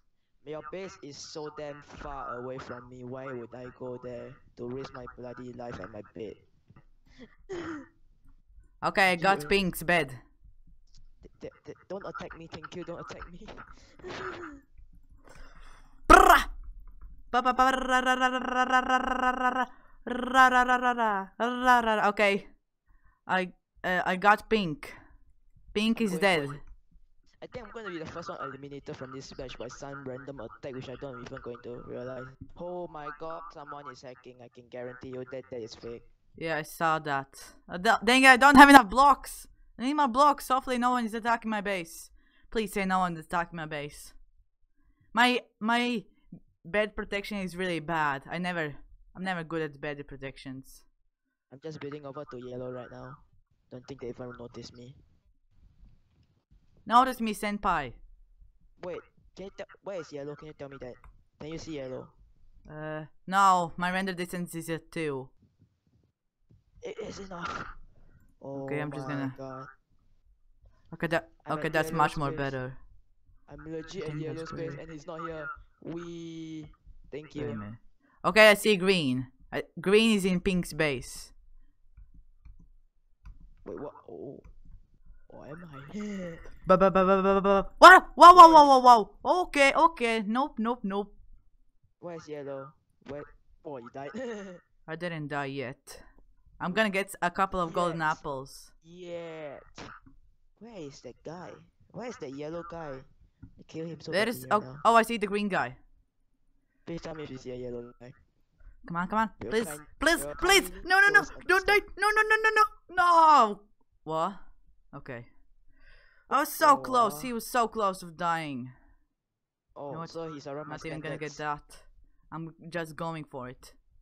Your base is so damn far away from me. Why would I go there to risk my bloody life and my bed? okay, I got you. pink's bed. D don't attack me, thank you. Don't attack me. Okay. I uh, I got pink. Pink is dead. I think I'm going to be the first one eliminated from this match by some random attack which I don't even going to realize. Oh my god, someone is hacking. I can guarantee you that that is fake. Yeah, I saw that. Uh, dang it, I don't have enough blocks. I need my blocks. Hopefully, no one is attacking my base. Please say no one is attacking my base. My my bed protection is really bad. I never, I'm never good at bed protections. I'm just building over to yellow right now. Don't think they even notice me. Notice me, senpai. Wait, can you tell where is yellow? Can you tell me that? Can you see yellow? Uh, no, my render distance is at two. It is enough. Oh Okay, I'm just gonna- God. Okay, that okay, that's much more better. I'm legit think yellow space and he's not here. We thank you. Okay, I see green. Green is in pink's base. Wait, what? Oh. Oh, am I? here? Ba ba ba ba ba ba. What? Whoa, whoa, whoa, whoa, whoa. Okay, okay. Nope, nope, nope. Where's yellow? Where? Oh, you died. I didn't die yet. I'm gonna get a couple of golden Yes. apples. Yet. Where is that guy? Where is that yellow guy? I kill him so There is. Oh, now. oh, I see the green guy. Please tell me if you see a yellow guy. Come on, come on. You're Please, please, you're please. No, no, no. Don't die. No, no, no, no, no. No. What? Okay. I was so close. He was so close of dying. Oh, what? so he's around I'm not even gonna get that. I'm just going for it.